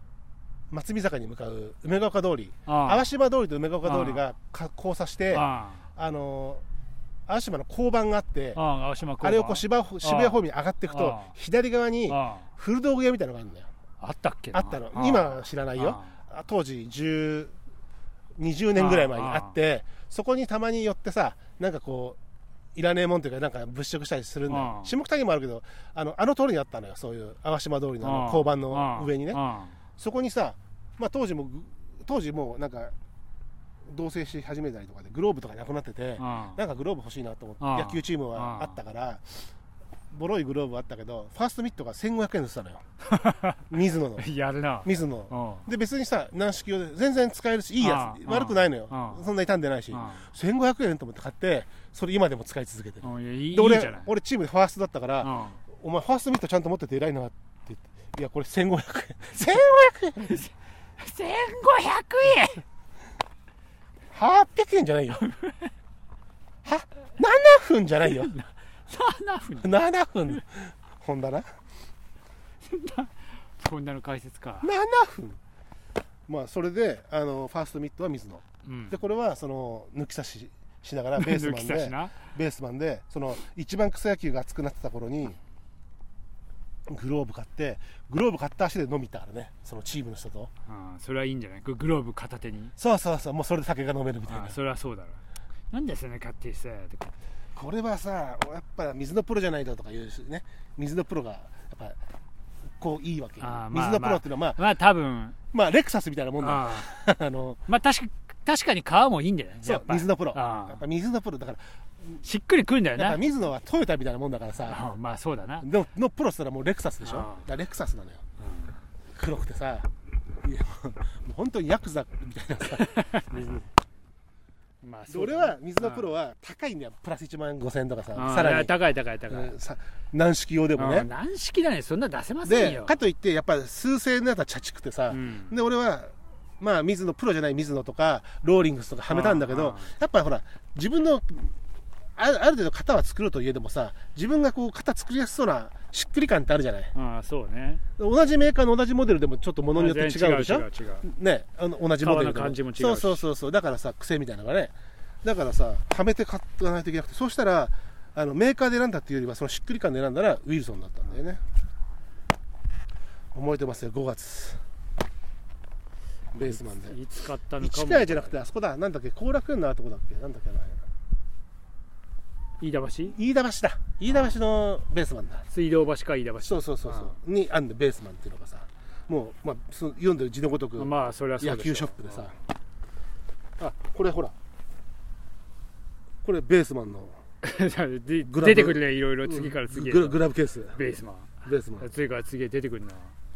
松見坂に向かう梅ヶ丘通り、ああ淡島通りと梅ヶ丘通りがか交差して、ああのー淡島の交番があって、あああ青島交番あれをこう芝生渋谷方面に上がっていくとああ、左側にあ古道具屋みたいなのがあるんだよ。ああったっけなあったのあ。あ今は知らないよ。あ当時10 20年ぐらい前にあってそこにたまに寄ってさなんかこういらねえもんというかなんか物色したりするんだよあ下北にもあるけどあのあの通りにあったのよそういう淡島通りのあのああ交番の上にねあそこにさ、まあ、当時もぐ当時もうなんか同棲し始めたりとかでグローブとかなくなっててあああなんかグローブ欲しいなと思あってあ野球チームあはああったからボロいグローブあったけどファーストミットが1500円でしたのよ 水野のやるな水野のうんで別にさ軟式用で全然使えるしいいやつああ悪くないのよああそんな傷んでないしあ1500円と思って買ってそれ今でも使い続けてるうんいやいいいでいじ俺ゃない俺チームでファーストだったかうらん「お前ファーストミットちゃんと持ってて偉いな」って言って「いやこれ1500円1500 1500円800円じゃないよは7分じゃないよ7分7分ほんだなこんなの解説か7分まあそれであのファーストミットは水野うんでこれはその抜き差ししながらベース 抜マきン差しでなベースマンでその一番草野球が熱くなってた頃にグローブ買ってグローブ買った足で飲みたからねそのチームの人とうんそれはいいんじゃないググローブ片手にそうそうそうもうそれで酒が飲めるみたいあなそれはそうだろなんでそんな買ってさとかこれはさやっぱ水のプロじゃないととか言うしね水のプロがやっぱこういいわけよあーまあ水のプロっていうのはまあ、まあまあ多分レクサスみたいなもんだああ あのまあ確か確かに皮もいいんだよねそやうっぱ水のプロああやっぱ水のプロだからしっくりくるんだよやっぱな水野はトヨタみたいなもんだからさああまあそうだなののプロしたらもうレクサスでしょあだあからレクサスなのよ、黒くてさいやもうもう本当にヤクザみたいなさまあ俺は水のプロは高いんだよプラス1万5000とかさささららにに高い高い高い、うんさ軟式用でもうんね軟式だねそんな出せませんでよかといってやっぱ数千円のやつはチャチくてさ、うんで俺はまあ水野プロじゃない水野とかローリングスとかはめたんだけああどやっぱほら自分のあるある程度型は作るといえどもさ自分がこう型作りやすそうなしっくり感ってあるじゃないああそうね同じメーカーの同じモデルでもちょっと物によって違うでしょ全然違う違う違うねあの同じモデルでも革の感じも違うしそうそうそうそうだからさ癖みたいなのがねだからさはめて買っていかないといけなくてそうしたらあのメーカーで選んだっていうよりはそのしっくり感で選んだらウィルソンだったんだよね覚えてますよ5月ベースマンでいつ買ったのかも市川じゃなくてあそこだなんだっけ後楽園のあるとこだっけなんだっけな飯田橋飯田橋だ飯田橋のベースマンだ水道橋か飯田橋そうそうそうそうにあんでベースマンっていうのがさもう、まあ、その読んでる字のごとくまあそれはそうでしょ野う球ショップでさあこれほらこれベースマンの でグラブ出てくるねいろいろ次から次へグラとグラブケースベースマベースマンン次から次へ出てくるな